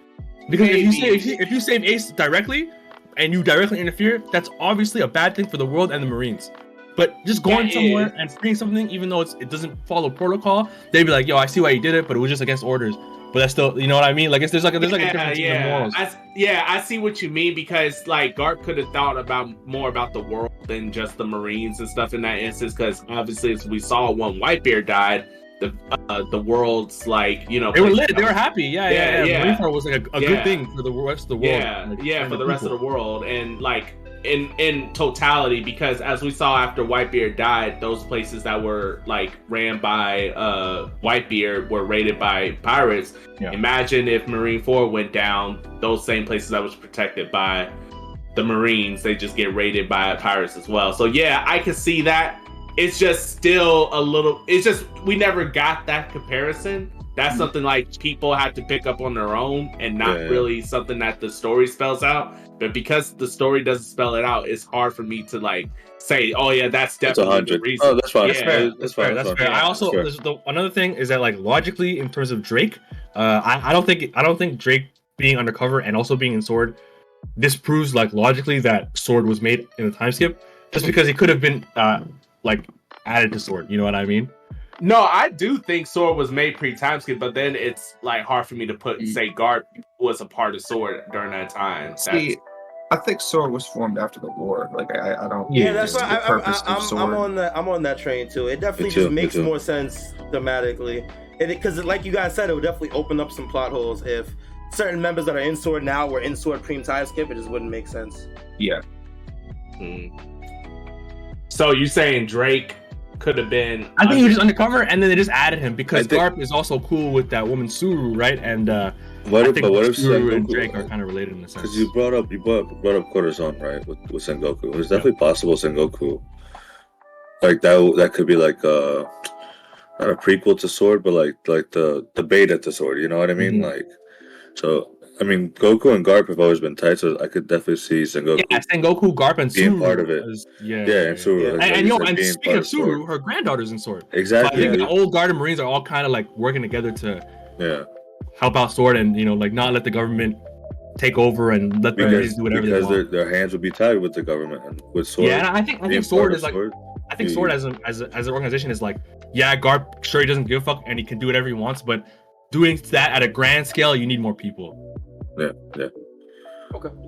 Because if you, say, if, you, if you save Ace directly and you directly interfere, that's obviously a bad thing for the world and the Marines. But just going That somewhere is- and freeing something, even though it's, it doesn't follow protocol, they'd be like, "Yo, I see why you did it, but it was just against orders." But that's still, you know what I mean? Like, it's, there's like a, there's like a difference in the morals. I, yeah, I see what you mean because like Garp could have thought about more about the world than just the Marines and stuff in that instance. Because obviously, as we saw when Whitebeard died, the uh, the world's like you know they were lit. They were happy. Yeah, yeah, Yeah, yeah. Marine Corps was like a, a Yeah. good thing for the rest of the world. Yeah, like, yeah, for the rest of the world, and like in in totality, because as we saw after Whitebeard died, those places that were like ran by uh Whitebeard were raided by pirates. Yeah. Imagine if Marine Four went down, those same places that was protected by the Marines, they just get raided by pirates as well. So yeah, I can see that. It's just still a little. It's just we never got that comparison. That's something like people have to pick up on their own and not Yeah. really something that the story spells out. But because the story doesn't spell it out, it's hard for me to like say, "Oh yeah, that's That's a definitely the hundred. reason." Oh, that's fine. Yeah. That's fair. That's, That's fine. fair. That's fair. I also Fair. the, another thing is that like logically in terms of Drake, uh, I, I don't think I don't think Drake being undercover and also being in Sword this proves like logically that Sword was made in the time skip, just because he could have been uh like added to Sword. You know what I mean? No, I do think Sword was made pre time skip, but then it's like hard for me to put Mm. say Garp was a part of Sword during that time. See, I think Sword was formed after the war. Like I, I don't. Yeah, Yeah, that's it's why the I, purpose I, of I'm, Sword. I'm on that. I'm on that train too. It definitely Me too, just makes more sense thematically, and because like you guys said, it would definitely open up some plot holes if certain members that are in Sword now were in Sword pre time skip. It just wouldn't make sense. yeah, Hmm. So you saying Drake could have been? I think he was just undercover, and then they just added him because think- Garp is also cool with that woman Tsuru, right? And uh, What I if, think what if Tsuru and Drake are kind of related in a sense. Because you brought up you brought, brought up Corazon, right? With with Sengoku, it's definitely possible Sengoku, like that. That could be like uh not a prequel to Sword, but like like the the beta to Sword. You know what I mean? Mhm. Like, so I mean, Goku and Garp have always been tight, so I could definitely see Sengoku. yeah, Sengoku, Garp, and Tsuru Being Tsuru part of it. is- yeah, yeah, and Tsuru. Yeah. And, like, like and you yo, and speaking of Tsuru, Sword. her granddaughter's in Sword. So I exactly. think the Yeah, old Garden Marines are all kind of like working together to yeah. help out Sword and you know like not let the government take over and let the because Marines do whatever they because their, their hands would be tied with the government and with Sword. Yeah, and I think I think Sword is like Sword. I think Sword as a, as a, as an organization is like yeah, Garp sure he doesn't give a fuck and he can do whatever he wants, but doing that at a grand scale, you need more people. yeah, yeah. Okay.